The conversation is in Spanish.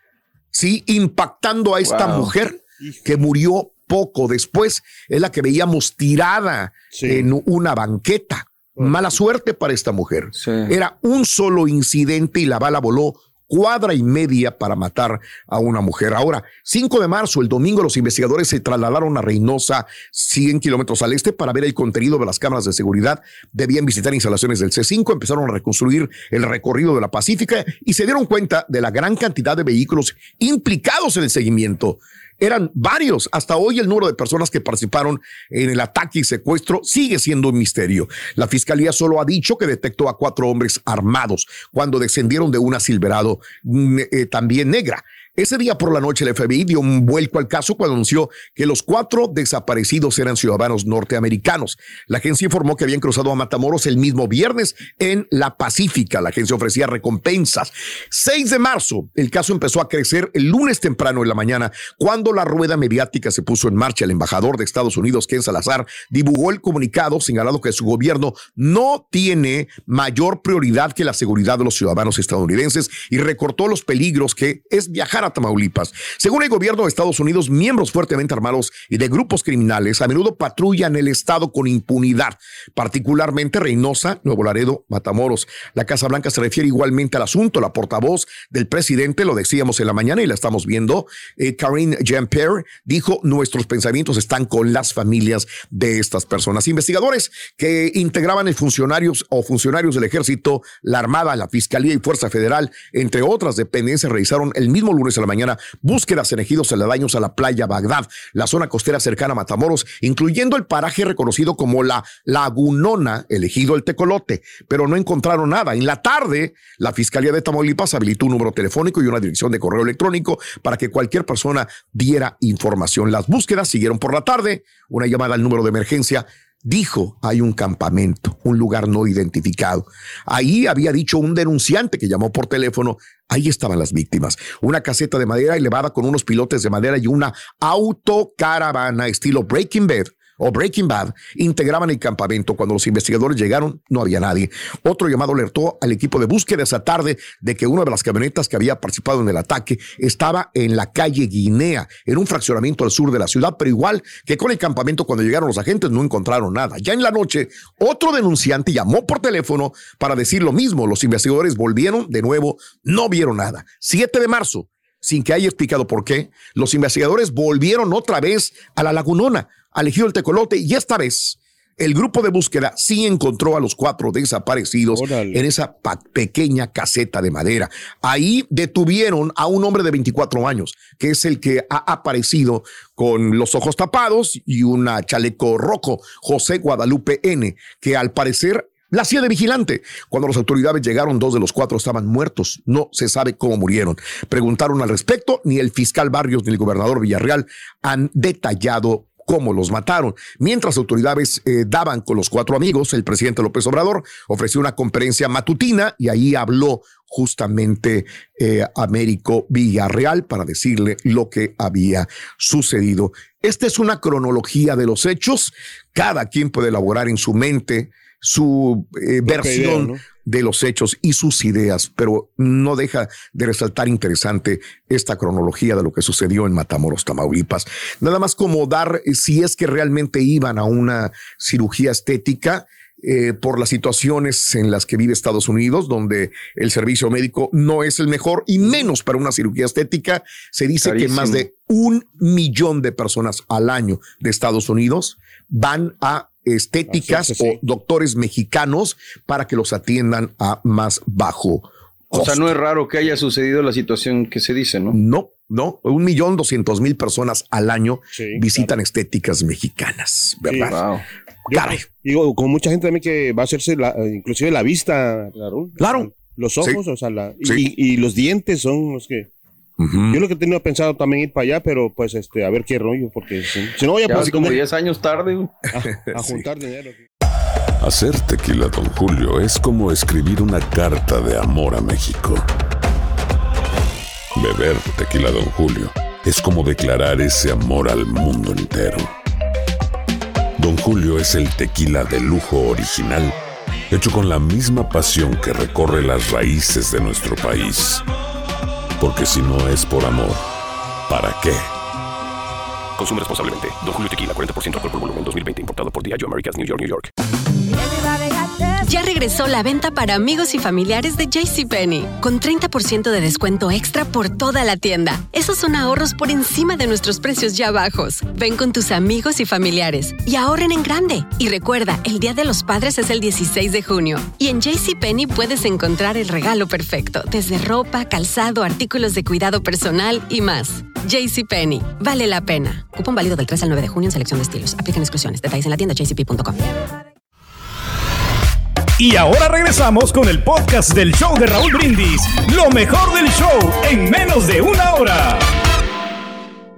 ¿sí? Impactando a esta mujer que murió poco después es la que veíamos tirada en una banqueta. Mala suerte para esta mujer. Era un solo incidente y la bala voló cuadra y media para matar a una mujer. Ahora, 5 de marzo, el domingo, los investigadores se trasladaron a Reynosa, 100 kilómetros al este, para ver el contenido de las cámaras de seguridad. Debían visitar instalaciones del C5, empezaron a reconstruir el recorrido de la Pacífica y se dieron cuenta de la gran cantidad de vehículos implicados en el seguimiento. Eran varios. Hasta hoy el número de personas que participaron en el ataque y secuestro sigue siendo un misterio. La fiscalía solo ha dicho que detectó a cuatro hombres armados cuando descendieron de una Silverado mm, eh, también negra. Ese día por la noche el FBI dio un vuelco al caso cuando anunció que los cuatro desaparecidos eran ciudadanos norteamericanos. La agencia informó que habían cruzado a Matamoros el mismo viernes en la Pacífica. La agencia ofrecía recompensas. 6 de marzo, el caso empezó a crecer el lunes temprano en la mañana, cuando la rueda mediática se puso en marcha. El embajador de Estados Unidos, Ken Salazar, divulgó el comunicado señalado que su gobierno no tiene mayor prioridad que la seguridad de los ciudadanos estadounidenses y recortó los peligros que es viajar Tamaulipas. Según el gobierno de Estados Unidos, miembros fuertemente armados y de grupos criminales a menudo patrullan el estado con impunidad, particularmente Reynosa, Nuevo Laredo, Matamoros. La Casa Blanca se refiere igualmente al asunto. La portavoz del presidente, lo decíamos en la mañana y la estamos viendo, eh, Karine Jean-Pierre, dijo, nuestros pensamientos están con las familias de estas personas. Investigadores que integraban el funcionarios o funcionarios del ejército, la Armada, la Fiscalía y Fuerza Federal, entre otras dependencias, realizaron el mismo lunes a la mañana búsquedas en ejidos aledaños a la playa Bagdad, la zona costera cercana a Matamoros, incluyendo el paraje reconocido como la Lagunona, elegido el Tecolote, pero no encontraron nada. En la tarde, la Fiscalía de Tamaulipas habilitó un número telefónico y una dirección de correo electrónico para que cualquier persona diera información. Las búsquedas siguieron por la tarde, una llamada al número de emergencia dijo hay un campamento, un lugar no identificado. Ahí había dicho un denunciante que llamó por teléfono, ahí estaban las víctimas. Una caseta de madera elevada con unos pilotes de madera y una autocaravana estilo Breaking Bad o Breaking Bad integraban el campamento. Cuando los investigadores llegaron, no había nadie. Otro llamado alertó al equipo de búsqueda esa tarde de que una de las camionetas que había participado en el ataque estaba en la calle Guinea, en un fraccionamiento al sur de la ciudad, pero igual que con el campamento, cuando llegaron los agentes no encontraron nada. Ya en la noche, otro denunciante llamó por teléfono para decir lo mismo. Los investigadores volvieron de nuevo, no vieron nada. 7 de marzo, sin que haya explicado por qué, los investigadores volvieron otra vez a la lagunona elegido el tecolote y esta vez el grupo de búsqueda sí encontró a los cuatro desaparecidos en esa pequeña caseta de madera. Ahí detuvieron a un hombre de 24 años, que es el que ha aparecido con los ojos tapados y un chaleco rojo, José Guadalupe N., que al parecer la hacía de vigilante. Cuando las autoridades llegaron, dos de los cuatro estaban muertos. No se sabe cómo murieron. Preguntaron al respecto, ni el fiscal Barrios ni el gobernador Villarreal han detallado cómo los mataron. Mientras autoridades eh, daban con los cuatro amigos, el presidente López Obrador ofreció una conferencia matutina y ahí habló justamente eh, Américo Villarreal para decirle lo que había sucedido. Esta es una cronología de los hechos. Cada quien puede elaborar en su mente su eh, versión de los hechos y sus ideas, pero no deja de resaltar interesante esta cronología de lo que sucedió en Matamoros, Tamaulipas. Nada más como dar, eh, si es que realmente iban a una cirugía estética, eh, por las situaciones en las que vive Estados Unidos, donde el servicio médico no es el mejor y menos para una cirugía estética. Se dice que más de un millón de personas al año de Estados Unidos van a estéticas o doctores mexicanos para que los atiendan a más bajo. O sea, no es raro que haya sucedido la situación que se dice, ¿no? No, no. Un millón doscientos mil personas al año visitan estéticas mexicanas, ¿verdad? Digo, con mucha gente también que va a hacerse la, inclusive la vista, claro. Claro. Los ojos, o sea, la, y, los dientes son los que yo lo que tenía pensado también ir para allá, pero pues este, a ver qué rollo, porque si, no voy a pasar como 10 años tarde a, juntar dinero. Hacer tequila, don Julio, es como escribir una carta de amor a México. Beber tequila, don Julio, es como declarar ese amor al mundo entero. Don Julio es el tequila de lujo original, hecho con la misma pasión que recorre las raíces de nuestro país porque si no es por amor, ¿para qué? Consume responsablemente. Don Julio Tequila, 40% alcohol por volumen, 2020. Importado por Diageo Americas, New York, New York. Ya regresó la venta para amigos y familiares de JCPenney, con 30% de descuento extra por toda la tienda. Esos son ahorros por encima de nuestros precios ya bajos. Ven con tus amigos y familiares y ahorren en grande. Y recuerda, el Día de los Padres es el 16 de junio. Y en JCPenney puedes encontrar el regalo perfecto, desde ropa, calzado, artículos de cuidado personal y más. JCPenney, vale la pena. Cupón válido del 3 al 9 de junio en selección de estilos. Aplican exclusiones. Detalles en la tienda jcp.com. Y ahora regresamos con el podcast del show de Raúl Brindis. Lo mejor del show en menos de una hora.